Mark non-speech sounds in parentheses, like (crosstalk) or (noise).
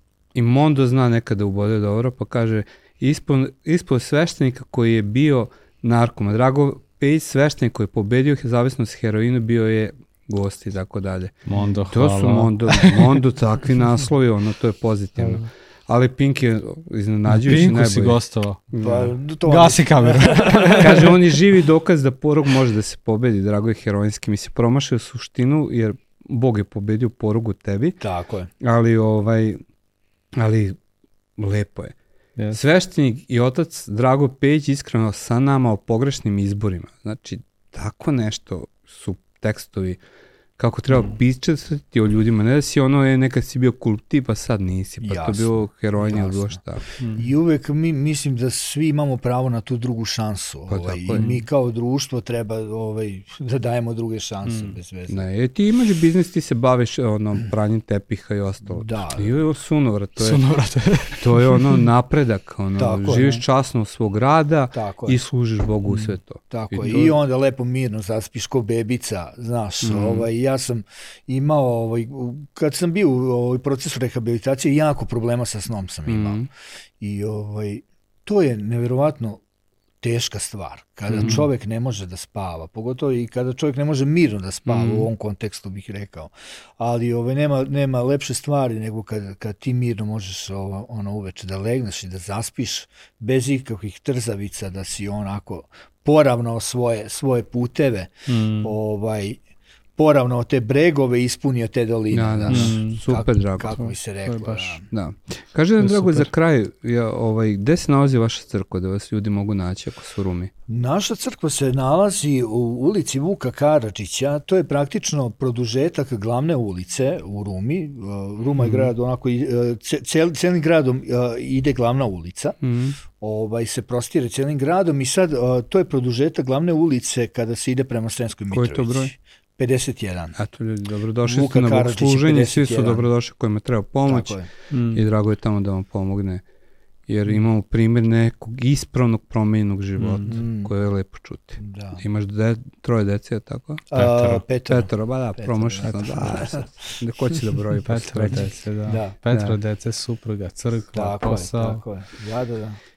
i Mondo zna nekada ubode dobro, pa kaže ispod, ispod sveštenika koji je bio narkoma, Drago Pejić sveštenik koji je pobedio zavisnost heroinu bio je gost i tako dalje. Mondo, To hvala. su Mondo, Mondo takvi (laughs) naslovi, ono to je pozitivno. Ali Pink je iznenađujući Pinku si najbolje. gostovao. Pa, to Gasi kameru. (laughs) (laughs) Kaže, on je živi dokaz da porog može da se pobedi, drago je herojski. Mislim, promašio suštinu, jer Bog je pobedio porugu tebi, Tako je. ali ovaj, ali lepo je. Yes. Sveštenik i otac Drago Pejić iskreno sa nama o pogrešnim izborima. Znači, tako nešto su tekstovi kako treba Mm. pisati o ljudima. Ne da si ono je nekad si bio kulti, pa sad nisi. Pa to Jasno. je bilo herojnje ili bilo šta. I uvek mi, mislim da svi imamo pravo na tu drugu šansu. Pa ovaj, tako I mi kao društvo treba ovaj, da dajemo druge šanse bez veze. Ne, e, ti imaš biznis, ti se baviš ono, pranjem tepiha i ostalo. Da. I ovo je sunovrat, to je, Sunovrate. to je ono napredak, ono, Tako je. živiš časno od svog rada Tako i služiš Bogu u sve to. Tako I to I onda lepo mirno zaspiš ko bebica, znaš, ovaj, ja sam imao, ovaj, kad sam bio u ovaj, procesu rehabilitacije, jako problema sa snom sam imao. I ovaj, to je neverovatno teška stvar. Kada Mhm. čovek ne može da spava, pogotovo i kada čovek ne može mirno da spava Mhm. u ovom kontekstu bih rekao. Ali ove, nema, nema lepše stvari nego kad, kad ti mirno možeš ovo, ono uveče da legneš i da zaspiš bez ikakvih trzavica, da si onako poravnao svoje, svoje puteve, Mm. ovaj, poravnao te bregove ispunio te doline. Da, da, mm, super, kako, Drago. Kako bi se reklo. baš- da. Da. Kaže nam, Drago, za super. kraj, ja, ovaj, gde se nalazi vaša crkva da vas ljudi mogu naći ako su u Rumi? Naša crkva se nalazi u ulici Vuka Karadžića, to je praktično produžetak glavne ulice u Rumi. Uh, Ruma je grad, onako, uh, ce- cel, celim gradom uh, ide glavna ulica, Mm. ovaj, se prostire celim gradom i sad uh, to je produžetak glavne ulice kada se ide prema Sremskoj Koji je Mitrovici. to broj? 51. Eto ljudi, dobrodošli Vuka ste na Karadžić, bogosluženje, svi su 51. dobrodošli kojima treba pomoć je. Mm. i drago je tamo da vam pomogne. Jer imamo primjer nekog ispravnog promenjenog života, Mm. koje je lepo čuti. Da. Imaš de, troje dece, je tako? A, Petoro. petoro. Petoro, ba da, Petoro, petoro. da, sad, da ko će da broji treće. dece, da. Da. Petro Da. dece, supruga, crkva, Tako je, posao. tako je. Da, da, da.